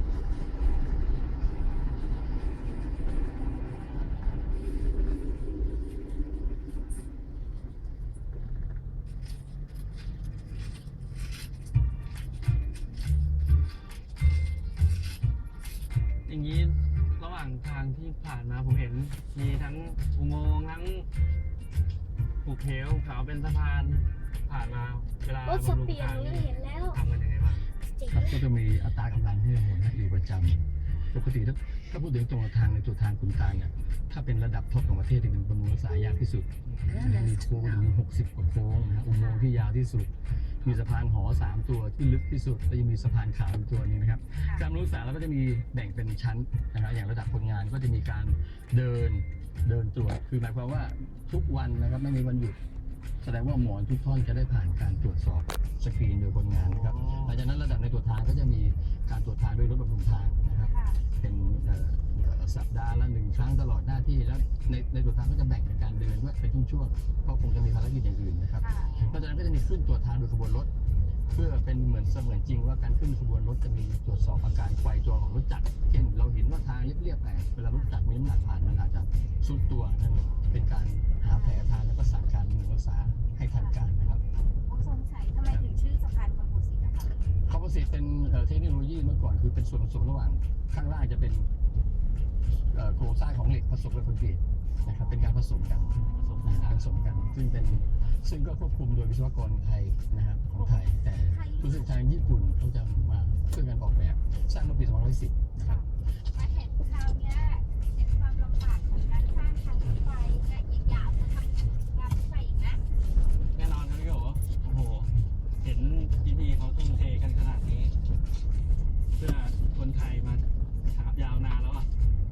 อย่ ทางที่ผ่านมาผมเห็นมีทั้งอุโมงค์ทั้งภูเขาเขาเป็นสะพานผ่านมาเวลารถสบำรุงเปียทางงนี่เห็นแล้วทำกันยังไงบ้างเจ๋งครับเลก็ยจะมีอัตรากำลังที่เรานะอยู่ประจำปกติถ้าถ้าพูดถึงตัวทางในตัวทางขุนตาลเนี่ยถ้าเป็นระดับท็อปของประเทศเนี่ยเป็นบำรุงรักษายากที่สุด Bear นะมี left โค้งถึง now. 60 กว่าโค้งนะฮะอุโมงค์ที่ยาวที่สุด มีสะพานหอ 3 ตัวที่ลึกที่สุดแล้วยังมีสะพานขาวอีกตัวหนึงนะครับการบำรุงรักษาแล้วก็จะมีแบ่งเป็นชั้นนะฮะอย่างระดับคนงานก็จะมีการเดินเดินตรวจ คือหมายความว่าทุกวันนะครับไม่มีวันหยุดแสดงว่าหมอนทุกท่อนจะได้ผ่านการตรวจสอบสกรีนโดยคนงานนะครับหลังจากนั้นระดับในตัวทางก็จะมีการตรวจทางด้วยรถบำรุงทางนะครับ เป็นเอ่อเอ่อสัปดาห์ละหนึ่งครั้งตลอดหน้าที่แล้วในในตัวทางก็จะแบ่งเป็นการเดิ นด้วยเป็นช่วงๆเพราะคงจะมีภารกิจอย่างอื่นนะครับนอกจากนั้นก็จะมีขึ้นตัวทางโดยขบวนรถ เพื่อเป็นเหมือนเสมือนจริงว่าการขึ้นขบวนรถจะมีตรวจสอบอาการไฟตัวของรถจักรเช่นเราเห็นว่าทางเรียบๆไปเวลารถจักรมีน้ำหนักผ่านมันอาจจะสุดตัวนั่นเป็นการหาแผลทางแล้วก็สั่งการบำรุงรักษาให้ทันการนะครับผมสงสัยทำไมถึงชื่อสะพานคอมโพสิตอะคะคอมโพสิตเป็นเอ่อเทคโนโลยีเมื่อก่อนคือเป็นส่วนผสมระหว่างข้างล่างจะเป็นเอ่อโครงสร้างของเหล็กผสมกับคอนกรีตนะครับเป็นการผ สมกันผสมนะกันผสมกัน ซึ่งเป็นซึ่งก็ควบคุมโดยวิศวกรไทยนะครับของไทย แต่รู้สึกทางญี่ปุ่นเขาจะมาช่วยกันออกแบบ สร้างเมื่อปี2510 นะครับมาเห็นคราวเนี้ยเห็นความลำบากของการสร้างทางรถไฟและอีกอย่างจะทำงานรถไฟอีกนะแน่นอนครับพี่โอโอ้โหเห็นพี่ๆเขาทุ่มเทกันขนาดนี้เพื่อคนไทยมาถามยาวนานแล้วอะ